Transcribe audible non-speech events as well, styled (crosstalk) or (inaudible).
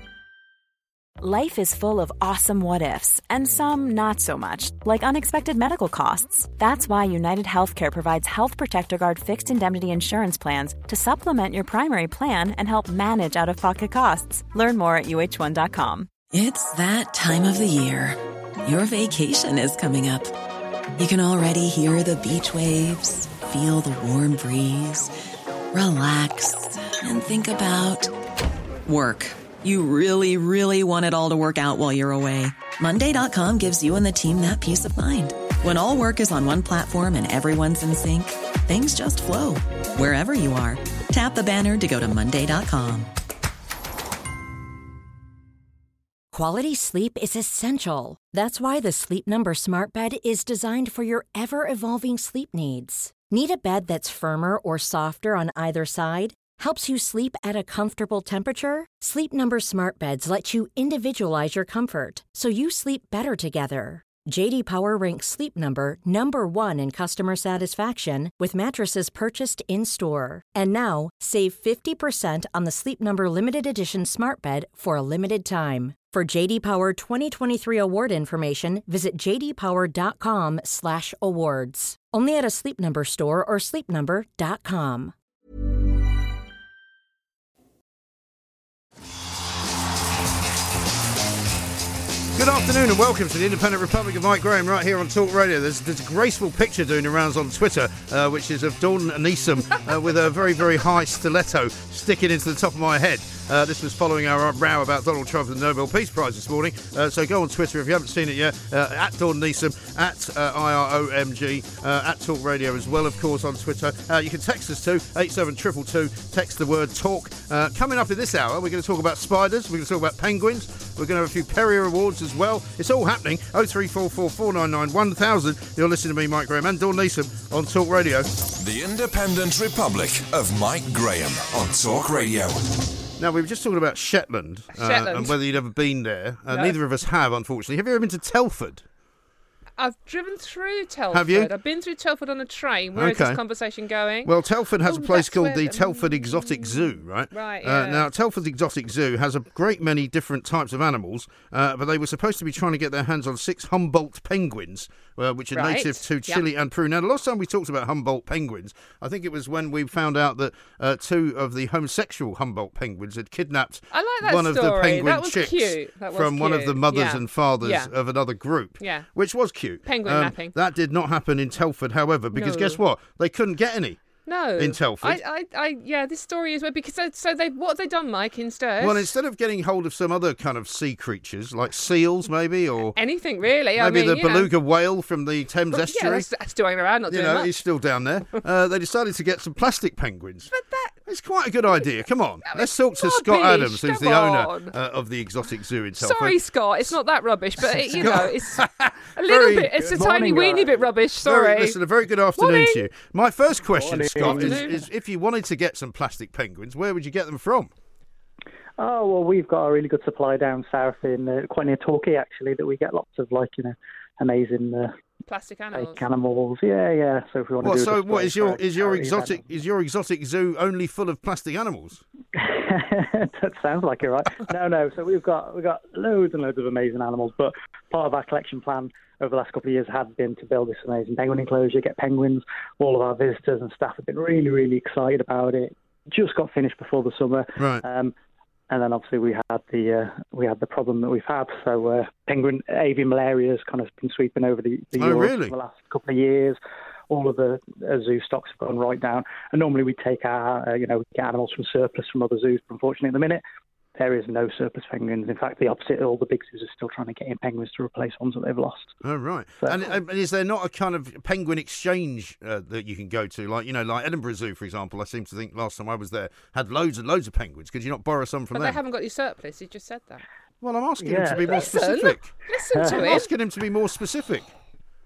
Life is full of awesome what ifs and some not so much, like unexpected medical costs. That's why United Healthcare provides Health Protector Guard fixed indemnity insurance plans to supplement your primary plan and help manage out of pocket costs. Learn more at uh1.com. It's that time of the year. Your vacation is coming up. You can already hear the beach waves, feel the warm breeze, relax, and think about work. You really, really want it all to work out while you're away. Monday.com gives you and the team that peace of mind. When all work is on one platform and everyone's in sync, things just flow wherever you are. Tap the banner to go to Monday.com. Quality sleep is essential. That's why the Sleep Number Smart Bed is designed for your ever evolving sleep needs. Need a bed that's firmer or softer on either side? Helps you sleep at a comfortable temperature? Sleep Number Smart Beds let you individualize your comfort so you sleep better together. JD Power ranks Sleep Number number 1 in customer satisfaction with mattresses purchased in-store. And now, save 50% on the Sleep Number limited edition Smart Bed for a limited time. For JD Power 2023 award information, visit jdpower.com/awards. Only at a Sleep Number store or sleepnumber.com. Good afternoon and welcome to the Independent Republic of Mike Graham right here on Talk Radio. There's this graceful picture doing the rounds on Twitter, uh, which is of Dawn Neeson uh, with a very, very high stiletto sticking into the top of my head. Uh, this was following our row about Donald Trump and the Nobel Peace Prize this morning. Uh, so go on Twitter if you haven't seen it yet, uh, at Dawn Neeson, at uh, IROMG, uh, at Talk Radio as well, of course, on Twitter. Uh, you can text us too, 87222, text the word talk. Uh, coming up in this hour, we're going to talk about spiders, we're going to talk about penguins, we're going to have a few Perrier Awards as well. It's all happening. 0344 499 1000. You're listening to me, Mike Graham, and Dawn Neeson on Talk Radio. The Independent Republic of Mike Graham on Talk Radio. Now, we were just talking about Shetland, uh, Shetland. and whether you'd ever been there. Uh, No. Neither of us have, unfortunately. Have you ever been to Telford? I've driven through Telford. Have you? I've been through Telford on a train. Where is Okay. this conversation going? Well, Telford has Oh, a place that's called where the the- Telford Exotic Zoo, right? Right, Uh, yeah. now, Telford Exotic Zoo has a great many different types of animals, uh, but they were supposed to be trying to get their hands on six Humboldt penguins, uh, which are Right, native to yep. Chile and Peru. Now, the last time we talked about Humboldt penguins, I think it was when we found out that uh, two of the homosexual Humboldt penguins had kidnapped I like that one of the story. penguin That was chicks cute. That was from one of cute. the mothers Yeah. and fathers Yeah. of another group, Yeah. which was cute. Um, Penguin mapping. That did not happen in Telford, however, because No. guess what? They couldn't get any. no. in Telford. I, I, I, yeah, this story is where because so, so they what have they done, Mike? Instead, Well, instead of getting hold of some other kind of sea creatures, like seals, maybe, or anything really. Eh, I maybe mean, the you know. beluga whale from the Thames Well, Yeah, estuary, that's, that's doing around, not you doing know, much. he's still down (laughs) there, uh, they decided to get some plastic penguins. But that. It's quite a good idea. Come on. That Let's was talk to Scott rubbish. Adams, who's Come the on. owner uh, of the Exotic Zoo in Telford. Sorry, Scott. It's not that rubbish, but it, you know, it's (laughs) (laughs) a Very little bit. It's a good tiny, morning, weeny guys. bit rubbish. Very- Sorry. listen, a very good afternoon Morning. to you. My first question, Morning. Scott, is, Afternoon. is if you wanted to get some plastic penguins, where would you get them from? Oh well, we've got a really good supply down south in uh, quite near Torquay actually that we get lots of like you know amazing uh, Plastic animals. fake animals. Yeah, yeah. So if we want What, to do a so what display is your for a is your charity event. exotic is your exotic zoo only full of plastic animals? (laughs) that sounds like it, right? No, no. So we've got we've got loads and loads of amazing animals, but part of our collection plan over the last couple of years had been to build this amazing penguin enclosure, get penguins. All of our visitors and staff have been really, really excited about it. Just got finished before the summer, Right. um, and then obviously we had the uh, we had the problem that we've had. So uh, penguin avian malaria has kind of been sweeping over the, the Oh, Europe really? for the last couple of years. All of the uh, zoo stocks have gone right down. And normally we take our uh, you know we get animals from surplus from other zoos, but unfortunately at the minute there is no surplus penguins. In fact, the opposite. All the big zoos are still trying to get in penguins to replace ones that they've lost. Oh right. And, and is there not a kind of penguin exchange uh, that you can go to, like you know, like Edinburgh Zoo, for example? I seem to think last time I was there had loads and loads of penguins. Could you not borrow some from But they them? haven't got your surplus. You just said that. Well, I'm asking him Yeah. to be more specific. Listen (laughs) to I'm it. asking him to be more specific.